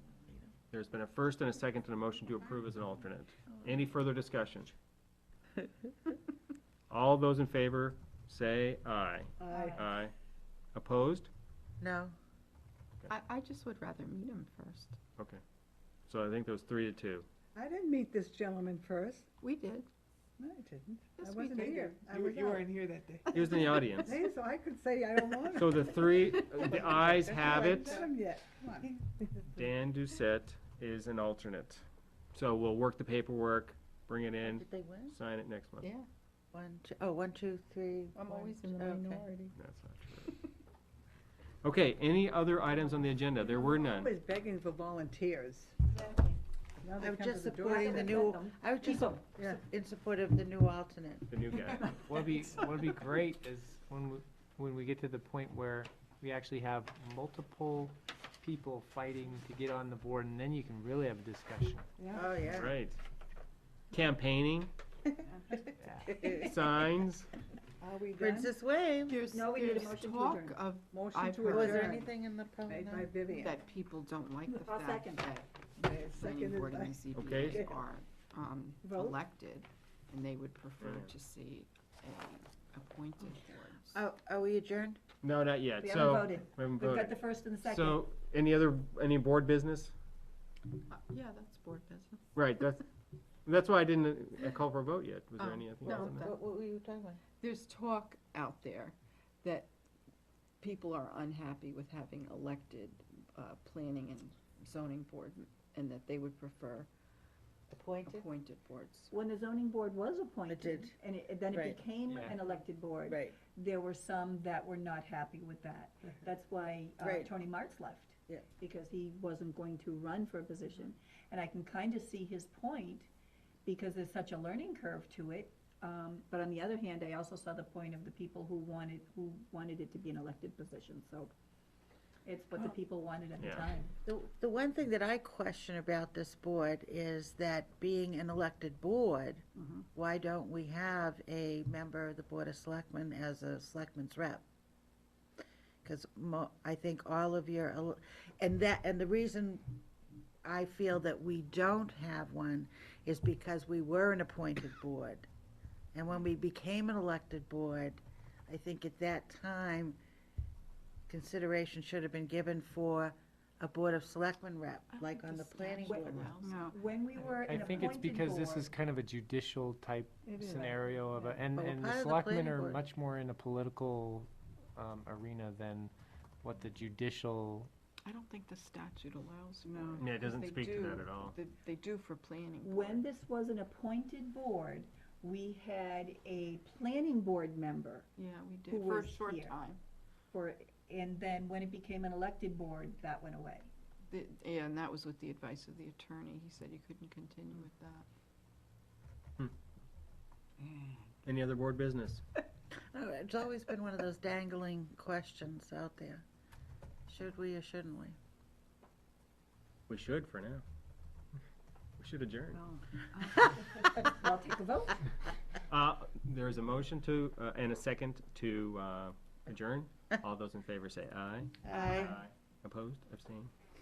There's been a first and a second and a motion to approve as an alternate. Any further discussion? All those in favor, say aye. Aye. Aye. Opposed? No. I, I just would rather meet him first. Okay. So I think there was three to two. I didn't meet this gentleman first. We did. No, I didn't. Yes, I we wasn't did. here. I You were- was you out. weren't here that day. He was in the audience. Hey, so I could say I don't want it. So the three, the ayes have I it. haven't met him yet. Come on. Dan Doucette is an alternate. So we'll work the paperwork, bring it in, Did they win? sign it next month. Yeah, One, two, oh, one, two, three. I'm one, always two- in the okay. minority. That's not true. Okay, any other items on the agenda? There were none. Always begging for volunteers. Now they I'm come to just the door. supporting the new, I was just Yeah. in support of the new alternate. The new guy. What'd be, what'd be great is when we, when we get to the point where we actually have multiple people fighting to get on the board, and then you can really have a discussion. Oh, yeah. Right. Campaigning, signs, Are we done? Princess Wave. There's, No, we need a there's motion to talk adjourn. of, Motion I've to heard- Was there Adjourn. adjourn. anything in the program? Made by Vivian. that people don't like the I'll fact second. uh, that Okay, planning seconded board by- and the Okay. ZBA are, um, Vote. elected, and they would prefer Yeah. to see a appointed Uh, board. Oh, are we adjourned? no, not yet, We haven't so. voted. We haven't We've got voted. the first and the second. So, any other, any board business? Uh, Yeah, that's board business. Right, that's, that's why I didn't uh, call for a vote yet. Was there Um, any? I think no, it was on but- that. What, what were you talking about? There's talk out there that people are unhappy with having elected, uh, planning and zoning board, and that they would prefer Appointed? appointed boards. When the zoning board was appointed, did. and it, then Right. it became Yeah. an elected board. Right, There were some that were not happy with that. That's why uh, Right. Tony Martz left. Yeah. Because he wasn't going to run for a position. And I can kind of see his point, because there's such a learning curve to it. Um, But on the other hand, I also saw the point of the people who wanted, who wanted it to be an elected position, so it's what the people wanted at the Yeah. time. The, the one thing that I question about this board is that being an elected board, why don't we have a member of the Board of Selectmen as a selectman's rep? Because mo, I think all of your, el- and that, and the reason I feel that we don't have one is because we were an appointed board. And when we became an elected board, I think at that time, consideration should have been given for a Board of Selectmen rep, like on the planning board. No. When we were I an appointed board. think it's because this is kind of a judicial type It is. scenario of, a- and, But we're and part the of the selectmen planning are board. much more in a political, um, arena than what the judicial, I don't think the statute allows for Yeah, it because doesn't they speak to that do- at all. They, they do for planning. When this was an appointed board, we had a planning board member Yeah, we Who did, for a was short here? time. for, and then when it became an elected board, that went away. The- And that was with the advice of the attorney. He said you couldn't continue with that. Any other board business? No, It's always been one of those dangling questions out there. Should we or shouldn't we? We should for now. We should adjourn. I'll take a vote. Uh, there is a motion to, uh, and a second to, uh, adjourn. All those in favor say aye. Aye. Opposed, abstained?